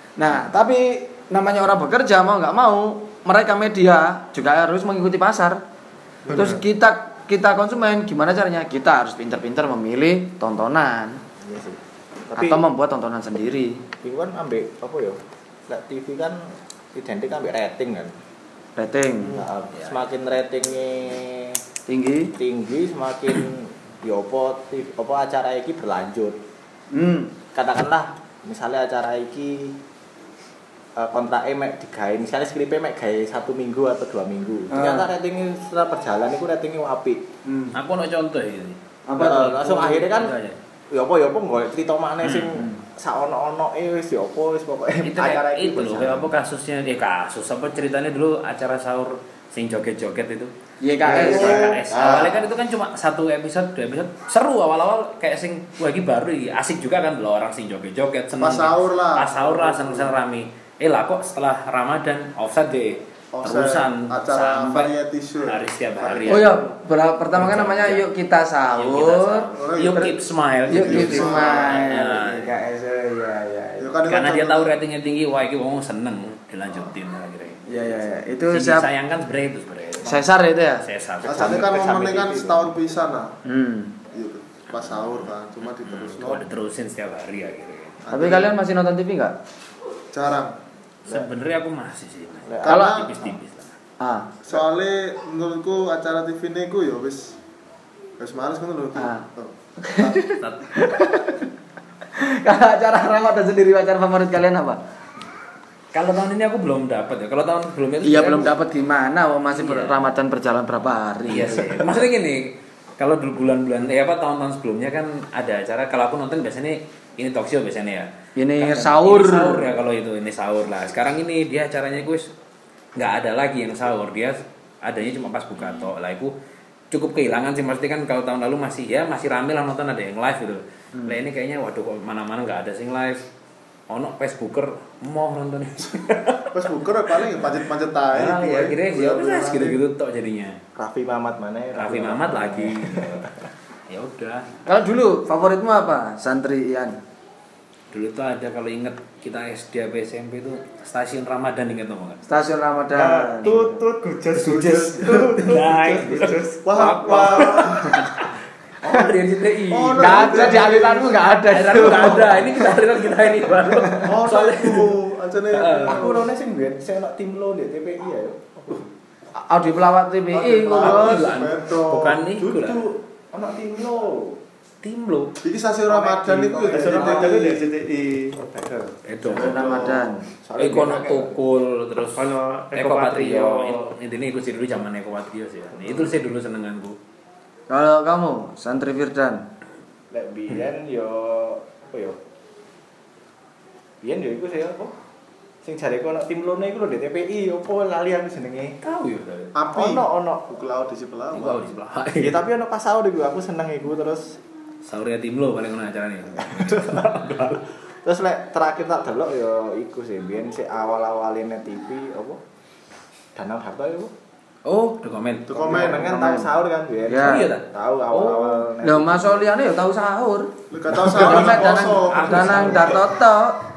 nah tapi namanya orang bekerja mau nggak mau mereka media juga harus mengikuti pasar terus kita kita konsumen gimana caranya kita harus pintar-pintar memilih tontonan Iya sih. Tapi atau membuat tontonan sendiri itu kan ambek apa ya? Lek TV kan identik ambek rating kan. rating Nah, Semakin ratingnya tinggi tinggi semakin ya apa TV apa acara iki berlanjut. hmm. katakanlah misalnya acara iki eh, kontraknya mek digawe misalnya skripnya mek gawe satu minggu atau dua minggu Ah. ternyata ratingnya setelah perjalanan itu ratingnya apik hmm. Aku mau contoh ini. Apa Eh, tuh? langsung akhirnya kan Contohnya. ya apa ya apa nggak cerita mana sing saono ono eh wis ya apa wis pokoknya itu acara kayak iki itu loh kayak apa kasusnya eh kasus apa ceritanya dulu acara sahur sing joget-joget itu YKS KS. Ah. Awalnya kan itu kan cuma satu episode, dua episode. Seru awal-awal kayak sing wah ini baru iki. asik juga kan loh orang sing joget-joget seneng. Pas sahur lah. Pas sahur lah seneng-seneng rame. Eh lah kok setelah Ramadan offset deh. Offset, Terusan acara sampai variety show. Hari setiap hari. oh ya ber- pertama kan namanya yuk kita Yuk kita sahur sahur. Yuk keep smile. yuk Ah. kita Yuk smile Nah, KS ya ya Ya kan itu Karena dia contoh- tahu ratingnya tinggi, wah ini wong seneng dilanjutin akhirnya. ya ya ya. itu Itu siap sayangkan sebenarnya itu sebenarnya. Cesar itu ya Sesar. Asalnya kan momennya kan setahun pisan lah. Hmm. Iya, Pas sahur kan, cuma diterus Kalau gitu. diterusin setiap hari ya, akhirnya. Tapi kalian masih nonton TV nggak? jarang. Sebenarnya aku masih sih. Kalau Karena Tipis-tipis lah. ah, soalnya menurutku acara TV ini ku ya wis wis males kan lho. Ah. Oh. Tet- kalau acara Ramadan sendiri acara favorit kalian apa? Kalau tahun ini aku belum dapat ya. Kalau tahun sebelumnya itu Iya sebenarnya belum aku- dapat gimana, wah masih ber- Iya. Ramadan berjalan berapa hari? Iya sih. Maksudnya gini, kalau dulu bulan-bulan ya apa tahun-tahun sebelumnya kan ada acara kalau aku nonton biasanya ini talk show biasanya ya. Ini Kan- sahur. Ini sahur ya kalau itu ini sahur lah. Sekarang ini dia acaranya gue nggak ada lagi yang sahur. Dia adanya cuma pas buka tol lah. Aku cukup kehilangan sih pasti kan kalau tahun lalu masih ya masih rame lah nonton ada yang live gitu. Hmm. Lah ini kayaknya waduh kok mana-mana nggak ada sing live. Ono Facebooker mau nontonnya. Pas buker ya paling pancet-pancet ae. Nah, ya akhirnya ya Bulan-bulan wes, gitu-gitu tok jadinya. Raffi Mamat mana ya Raffi Mamat lagi. ya udah. Kalau dulu favoritmu apa? Santri Ian. Dulu tuh ada kalau inget kita SD apa SMP tuh stasiun Ramadan inget ngomong nggak? Stasiun Ah, Ramadan. Tut tut gujas gujas tut tut gujas gujas. Wah, wah. Oh, dia di TI. Oh, Nggak ada di aliranmu nggak ada. Akhirnya aku nggak ada. Ini kita aliran kita ini baru. Oh, Soalnya aku acane. aku nonton sing biyen sing ono tim lo di TPI ya yo. Audio pelawat TBI. Pelawat. ngurus. Bukan Betul. Bukan itu lah. Dudu ono tim lo. tim lo Iki sasi Ramadan iku ya. jadi- Nasional Ramadan dari CTI. itu Ramadan. Soalnya Iko dia- Tukul terus Ono Eko Eko Patrio. Patrio In- intinya ikut sih dulu zaman Eko Patrio sih ya. itu sih dulu senenganku Kalau kamu santri Firdan, Lek Hmm. biyen yo apa yo? Biyen yo iku sih apa? Sing jare ku ana tim lone iku lho DTPI opo lali aku jenenge. tahu ya tapi Api. Ono ono. Buku laut di sebelah. Iku aku di sebelah Ya tapi ono pas sahur iku aku seneng iku terus Sauria tim lo paling kena acara nih terus lek terakhir tak delok yo iku sih biyen sik awal-awale net TV apa? Danang Harto iku. oh the comment Tuh komen kan tahu sahur kan biyen. Ya. Iya, Oh, tak? Tahu awal-awal net. lo Mas Oliane ya tahu sahur. Lu gak tau Kalau sama orang danang poso. danang dartoto,